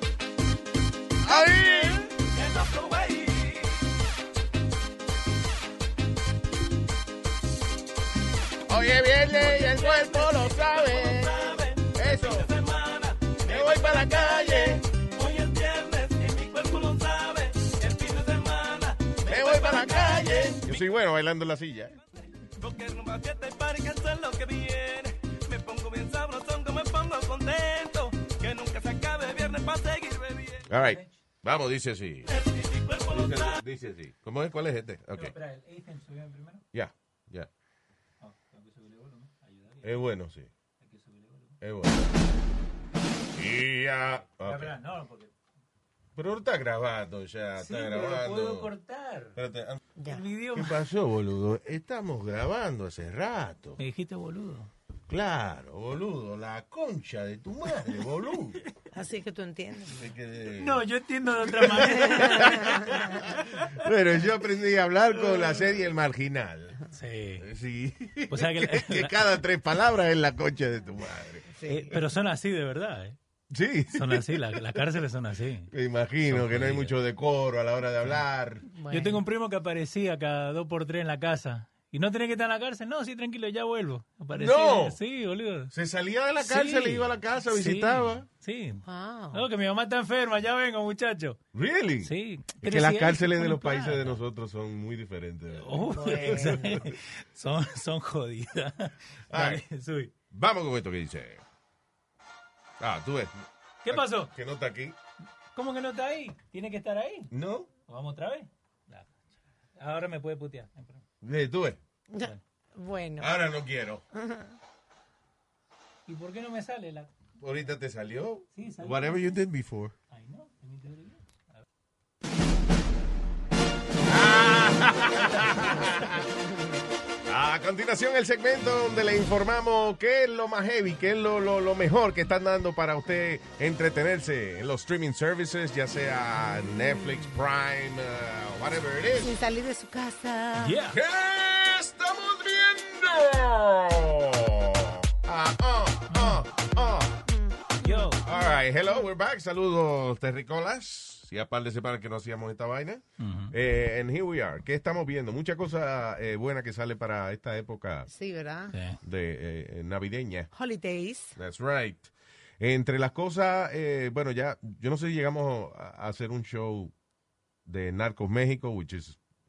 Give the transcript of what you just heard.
Hoy es viernes y el cuerpo lo sabe. Eso. Me voy para la calle. Hoy es viernes y mi cuerpo lo sabe. El fin de semana Me voy para la calle. Yo soy bueno bailando en la silla. Porque rumba, fiesta y party, que eso es lo que viene. Me pongo bien sabrosón, que me pongo contento. Que nunca se acabe el viernes para seguir bebiendo. All right. Vamos, dice así. Y mi cuerpo lo Dice, sabe. dice así. ¿Cómo es? ¿Cuál es este? Ok. Espera, el Ethan subió en primero. Ya, ya. Ah, tengo que subirle volumen. Ayuda bien. Es bueno, sí. Hay que subirle volumen. Es bueno. Y ya. Pero, ok. espera, no, porque. Pero está grabado ya. Está Sí, pero lo puedo grabando. cortar. Espérate, ah, Ya. El ¿Qué idioma. pasó, boludo? Estamos grabando hace rato. Me dijiste boludo. Claro, boludo. La concha de tu madre, boludo. Así que tú entiendes. Es que- No, yo entiendo de otra manera. Pero yo aprendí a hablar con la serie El Marginal. sí. Sí. O sea que- que cada tres palabras es la concha de tu madre. Eh, pero son así de verdad. eh. Sí. Son así, la- las cárceles son así. Me imagino que no hay mucho decoro a la hora de hablar. Bueno. Yo tengo un primo que aparecía cada dos por tres en la casa. Y no tenía que estar en la cárcel. No, sí, tranquilo, ya vuelvo. Aparecía. No. Sí, boludo. Se salía de la cárcel, e Sí. iba a la casa, Sí. visitaba. Sí. Wow. No, que mi mamá está enferma, ya vengo, muchacho. Really? Sí. Es que Pero las sí, cárceles de ponen los países de plata. nosotros son muy diferentes. Oh, sí. son, son jodidas. Dale, subí. Vamos con esto que dice. Ah, tú ves. ¿Qué pasó? Que no está aquí. ¿Cómo que no está ahí? ¿Tiene que estar ahí? ¿No? ¿Vamos otra vez? La- Ahora me puede putear. Eh, Tú ves. Ya. Bueno. Ahora no quiero. ¿Y por qué no me sale la...? Ahorita te salió. Sí, salió. Whatever you did before. Ay, no. let me do it again. A continuación el segmento donde le informamos qué es lo más heavy, qué es lo, lo- lo mejor que están dando para usted entretenerse en los streaming services, ya sea Netflix, Prime, uh, whatever it is. Sin salir de su casa. Yeah. ¿Qué estamos viendo? Ah, ah, ah, ah. Yo. All right, hello, we're back. Saludos, terricolas. Y apártese para que no hacíamos esta vaina. Eh, and here we are. ¿Qué estamos viendo? Mucha cosa eh, buena que sale para esta época Sí, ¿verdad? Sí. de eh, eh, navideña. Holidays. That's right. Entre las cosas, eh, bueno, ya, yo no sé si llegamos a a hacer un show de Narcos México, which is